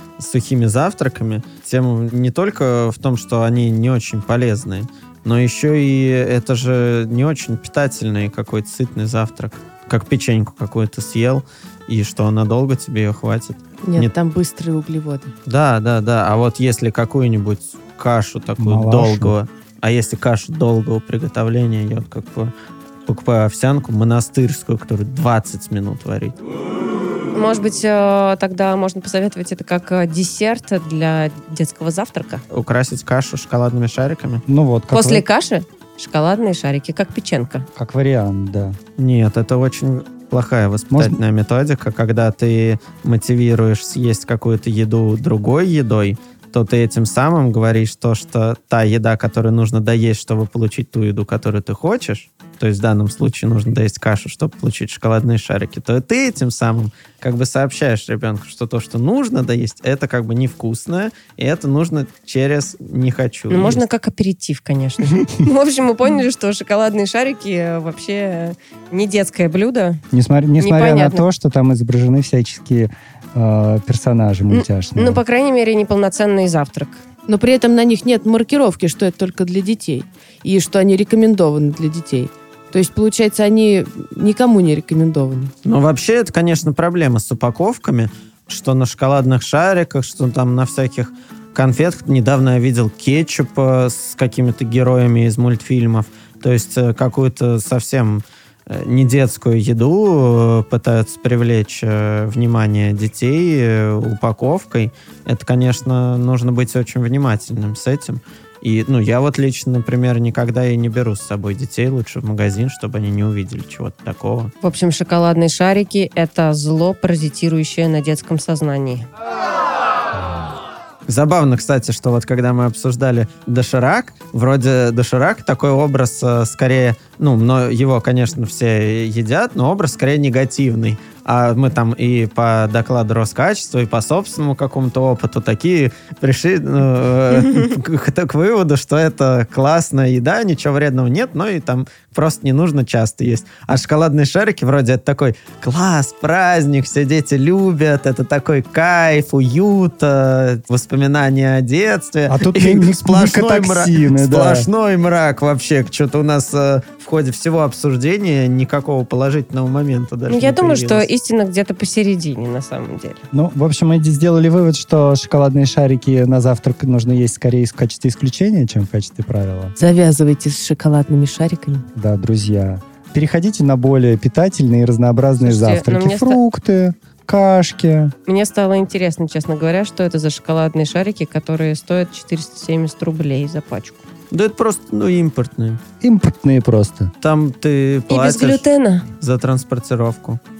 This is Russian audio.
сухими завтраками тема не только в том, что они не очень полезны, но еще и это же не очень питательный какой-то сытный завтрак. Как печеньку какую-то съел, и что надолго тебе ее хватит. Нет, Нет. там быстрые углеводы. Да, да, да. А вот если какую-нибудь кашу такую Малашу. долгую, а если кашу долгого приготовления, я вот как бы покупаю овсянку монастырскую, которую 20 минут варить. Может быть, э, тогда можно посоветовать это как э, десерт для детского завтрака. Украсить кашу шоколадными шариками? Ну вот, как, После ва- каши шоколадные шарики, как печенка. как вариант, да. Нет, это очень плохая воспитательная методика, когда ты мотивируешь съесть какую-то еду другой едой, то ты этим самым говоришь то, что та еда, которую нужно доесть, чтобы получить ту еду, которую ты хочешь, то есть в данном случае нужно доесть кашу, чтобы получить шоколадные шарики, то ты этим самым как бы сообщаешь ребенку, что то, что нужно доесть, это как бы невкусное, и это нужно через «не хочу». Ну, можно есть. как аперитив, конечно. Ну, В общем, мы поняли, что шоколадные шарики э, вообще не детское блюдо. Несмотря, несмотря на Непонятно. то, что там изображены всякие персонажи мультяшные. Ну, по крайней мере, неполноценный завтрак. Но при этом на них нет маркировки, что это только для детей. И что они рекомендованы для детей. То есть, получается, они никому не рекомендованы. Ну, вообще, это, конечно, проблема с упаковками, что на шоколадных шариках, что там на всяких конфетках. Недавно я видел кетчуп э, с какими-то героями из мультфильмов. То есть э, какую-то совсем э, не детскую еду э, пытаются привлечь э, внимание детей э, упаковкой. Это, конечно, нужно быть очень внимательным с этим. И, ну, я вот лично, например, никогда и не беру с собой детей лучше в магазин, чтобы они не увидели чего-то такого. В общем, шоколадные шарики – это зло, паразитирующее на детском сознании. Забавно, кстати, что вот когда мы обсуждали доширак, вроде доширак такой образ э, скорее, ну, но его, конечно, все едят, но образ скорее негативный. А мы там и по докладу Роскачества, и по собственному какому-то опыту такие пришли э, к к- к выводу, что это классная еда, ничего вредного нет, но и там просто не нужно часто есть. А шоколадные шарики вроде это такой класс, праздник, все дети любят, это такой кайф, уют, э, воспоминания о детстве. А тут И ми- ми- сплошной мрак. микотоксины, да. Сплошной мрак вообще. Что-то у нас э, в ходе всего обсуждения никакого положительного момента даже Ну, я не думаю, что появилось. истина где-то посередине, на самом деле. Ну, в общем, мы сделали вывод, что шоколадные шарики на завтрак нужно есть скорее в качестве исключения, чем в качестве правила. Завязывайте с шоколадными шариками. Да, друзья. Переходите на более питательные и разнообразные Слушайте, ну завтраки. мне ста- Фрукты. кашки. Мне стало интересно, честно говоря, что это за шоколадные шарики, которые стоят 470 рублей за пачку. Да это просто, ну, импортные. Импортные просто. Там ты И без платишь глютена. за транспортировку.